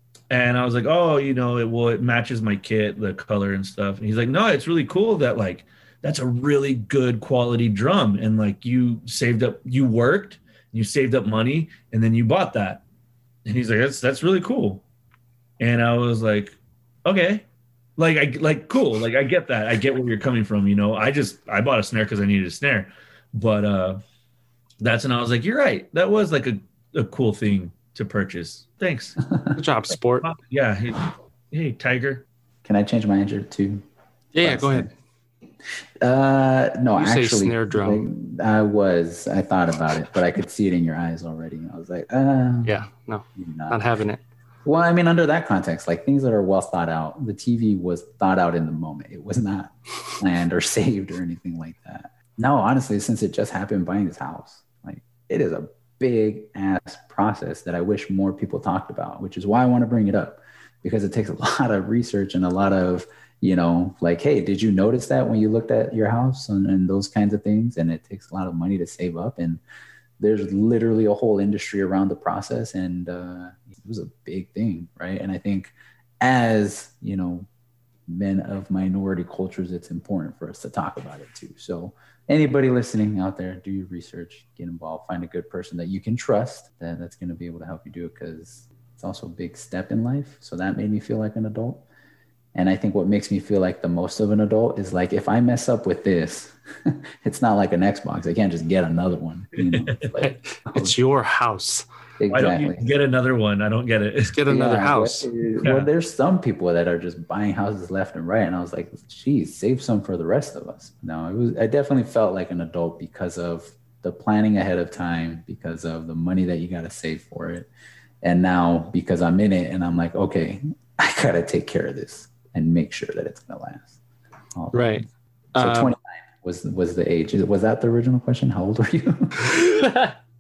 and i was like oh you know it well it matches my kit the color and stuff and he's like no it's really cool that like that's a really good quality drum and like you saved up you worked you saved up money and then you bought that and he's like that's that's really cool and i was like okay like i like cool like i get that i get where you're coming from you know i just i bought a snare because i needed a snare but uh that's and i was like you're right that was like a, a cool thing to purchase thanks Good job, sport. yeah hey, hey tiger Can I change my answer to? Yeah, yeah, go ahead. Uh, no, You say actually, snare drum. I, I was. I thought about it, but I could see it in your eyes already. I was like, uh, Yeah, no, maybe not. not having it. Well, I mean, under that context, like things that are well thought out, the TV was thought out in the moment. It was not planned or saved or anything like that. No, honestly, since it just happened buying this house, like it is a big ass process that I wish more people talked about, which is why I want to bring it up because it takes a lot of research and a lot of, you know, like, hey, did you notice that when you looked at your house and, and those kinds of things? And it takes a lot of money to save up. And there's literally a whole industry around the process. And uh, it was a big thing, right? And I think as, you know, men of minority cultures, it's important for us to talk about it too. So, anybody listening out there, do your research, get involved, find a good person that you can trust that that's going to be able to help you do it because it's also a big step in life. So, that made me feel like an adult. And I think what makes me feel like the most of an adult is like if I mess up with this, it's not like an Xbox. I can't just get another one. You know? like, It's your house. Why don't you exactly. get another one? I don't get it. Get another Yeah, house. Well, Yeah. well, there's some people that are just buying houses left and right, and I was like, "Geez, save some for the rest of us." No, it was. I definitely felt like an adult because of the planning ahead of time, because of the money that you got to save for it, and now because I'm in it, and I'm like, "Okay, I gotta take care of this and make sure that it's gonna last." All that. Right. So Um, 29 was was the age. Was that the original question? How old were you? I